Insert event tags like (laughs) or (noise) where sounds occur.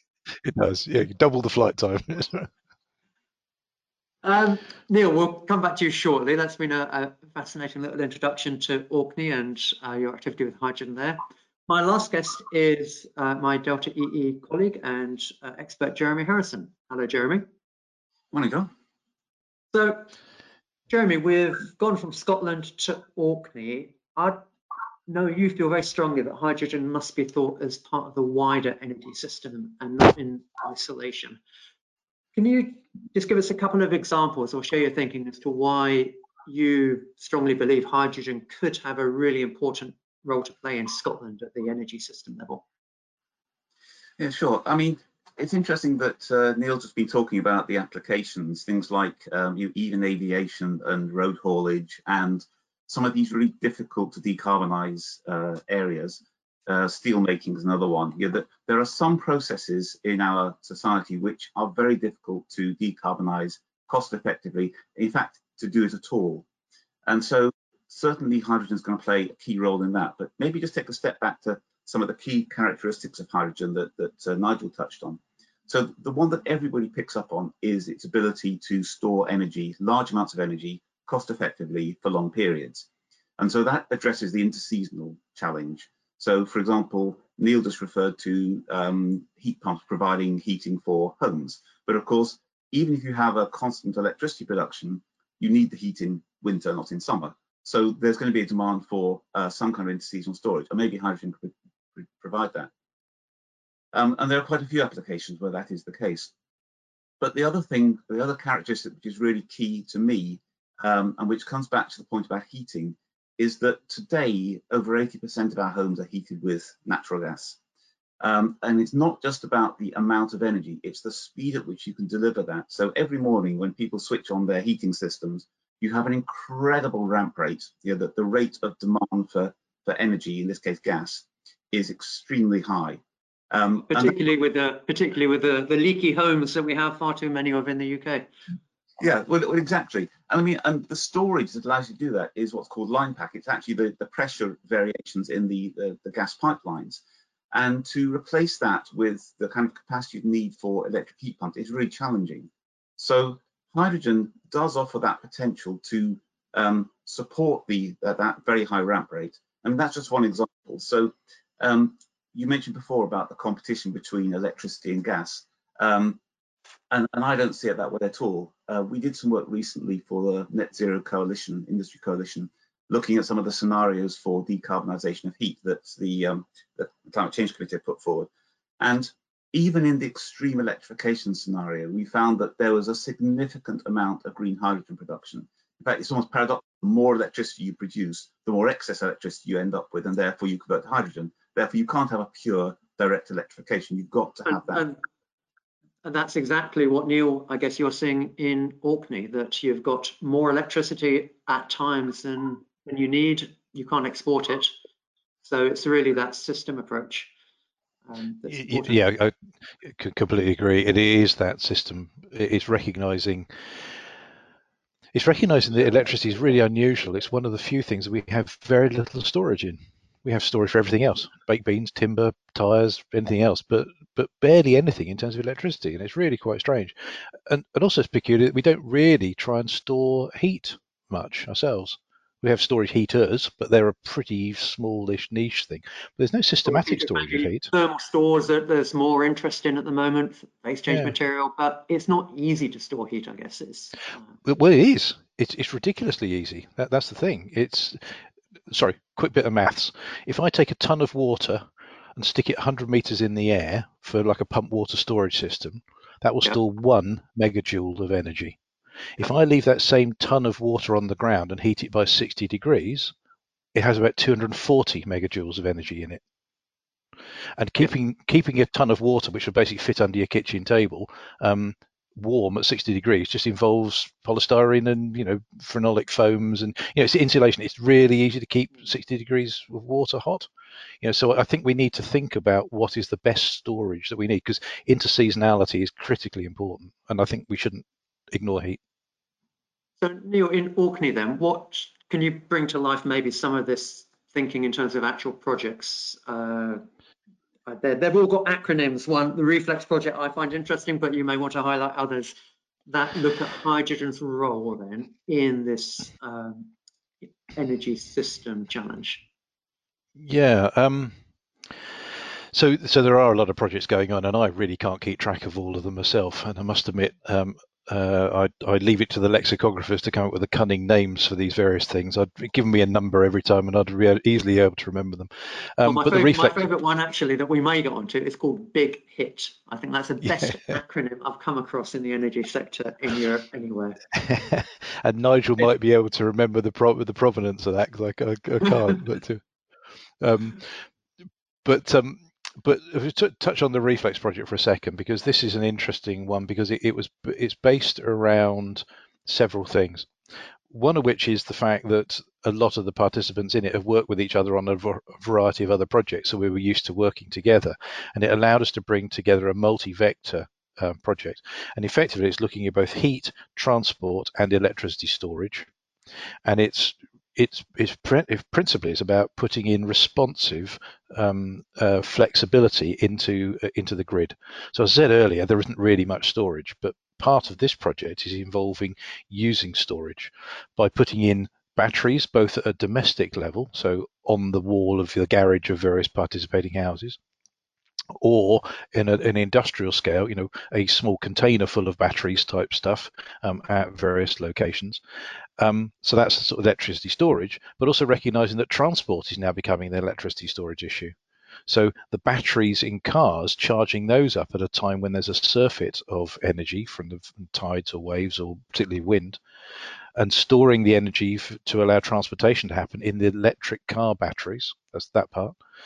It does. Yeah, you double the flight time. (laughs) Um, Neil, we'll come back to you shortly. That's been a, a fascinating little introduction to Orkney and uh, your activity with hydrogen there. My last guest is uh, my Delta EE colleague and uh, expert Jeremy Harrison. Hello, Jeremy. Morning, John. So, Jeremy, we've gone from Scotland to Orkney. I know you feel very strongly that hydrogen must be thought as part of the wider energy system and not in isolation. Can you just give us a couple of examples or share your thinking as to why you strongly believe hydrogen could have a really important role to play in Scotland at the energy system level? Yeah, sure. I mean, it's interesting that uh, Neil's just been talking about the applications, things like um, you, even aviation and road haulage and some of these really difficult to decarbonize uh, areas uh, steel making is another one. Yeah, there are some processes in our society which are very difficult to decarbonize cost effectively, in fact, to do it at all. And so certainly hydrogen is going to play a key role in that. But maybe just take a step back to some of the key characteristics of hydrogen that, that uh, Nigel touched on. So the one that everybody picks up on is its ability to store energy, large amounts of energy, cost effectively for long periods. And so that addresses the interseasonal challenge. So for example, Neil just referred to um, heat pumps providing heating for homes. But of course, even if you have a constant electricity production, you need the heat in winter, not in summer. So there's going to be a demand for uh, some kind of interseasonal storage, or maybe hydrogen could provide that. Um, and there are quite a few applications where that is the case. But the other thing, the other characteristic which is really key to me, um, and which comes back to the point about heating, is that today over 80% of our homes are heated with natural gas. Um, and it's not just about the amount of energy, it's the speed at which you can deliver that. So every morning when people switch on their heating systems, you have an incredible ramp rate. You know, the, the rate of demand for, for energy, in this case gas, is extremely high. Um, particularly with the particularly with the, the leaky homes that we have far too many of in the UK. Yeah, well, exactly. And I mean, and the storage that allows you to do that is what's called line pack. It's actually the, the pressure variations in the, the, the gas pipelines. And to replace that with the kind of capacity you need for electric heat pumps is really challenging. So hydrogen does offer that potential to um, support the uh, that very high ramp rate. And that's just one example. So um, you mentioned before about the competition between electricity and gas. Um, and, and, I don't see it that way at all. Uh, we did some work recently for the Net Zero Coalition, Industry Coalition, looking at some of the scenarios for decarbonisation of heat that the, um, the Climate Change Committee put forward. And even in the extreme electrification scenario, we found that there was a significant amount of green hydrogen production. In fact, it's almost paradoxical. The more electricity you produce, the more excess electricity you end up with, and therefore you convert to hydrogen. Therefore, you can't have a pure direct electrification. You've got to have that. And, that's exactly what Neil, I guess you're seeing in Orkney, that you've got more electricity at times than, than you need. You can't export it. So it's really that system approach. Um, yeah, I completely agree. It is that system. It's recognizing it's recognizing that electricity is really unusual. It's one of the few things that we have very little storage in we have storage for everything else baked beans timber tires anything else but but barely anything in terms of electricity and it's really quite strange. And, and also it's peculiar that we don't really try and store heat much ourselves. We have storage heaters but they're a pretty smallish niche thing. But there's no systematic storage of heat. thermal stores that there's more interest in at the moment phase change yeah. material but it's not easy to store heat i guess it's uh... well it is. It's, it's ridiculously easy. That, that's the thing. It's sorry, quick bit of maths. If I take a ton of water and stick it 100 meters in the air for like a pump water storage system, that will yeah. store one megajoule of energy. If I leave that same ton of water on the ground and heat it by 60 degrees, it has about 240 megajoules of energy in it. And keeping keeping a ton of water, which would basically fit under your kitchen table, um, warm at 60 degrees just involves polystyrene and you know phenolic foams and you know it's insulation. It's really easy to keep 60 degrees of water hot. You know so i think we need to think about what is the best storage that we need because interseasonality is critically important and i think we shouldn't ignore heat. So neil in orkney then what can you bring to life maybe some of this thinking in terms of actual projects uh, they've all got acronyms. One, the Reflex project, I find interesting, but you may want to highlight others that look at hydrogen's role then in this um, energy system challenge. Yeah. Um, so, so there are a lot of projects going on, and I really can't keep track of all of them myself. And I must admit, um, uh, I I leave it to the lexicographers to come up with the cunning names for these various things. I'd given me a number every time, and I'd be easily able to remember them. Um, well, my, favorite, reflex... my, favorite, one actually that we may get onto is called Big Hit. I think that's the (laughs) best yeah. acronym I've come across in the energy sector in Europe anywhere. (laughs) and Nigel might be able to remember the pro- the provenance of that because I, I, I, can't. but uh, um, but um, but if we t- touch on the reflex project for a second because this is an interesting one because it, it was it's based around several things. One of which is the fact that a lot of the participants in it have worked with each other on a variety of other projects so we were used to working together and it allowed us to bring together a multi-vector uh, project. And effectively it's looking at both heat transport and electricity storage. And it's it's, it's principally it's about putting in responsive um, uh, flexibility into uh, into the grid. So as I said earlier, there isn't really much storage, but part of this project is involving using storage by putting in batteries both at a domestic level, so on the wall of the garage of various participating houses, or in a, an industrial scale, you know, a small container full of batteries type stuff um, at various locations. Um, so that's sort of electricity storage, but also recognizing that transport is now becoming an electricity storage issue. So the batteries in cars, charging those up at a time when there's a surfeit of energy from the tides or waves or particularly wind, and storing the energy to allow transportation to happen in the electric car batteries. That's that part.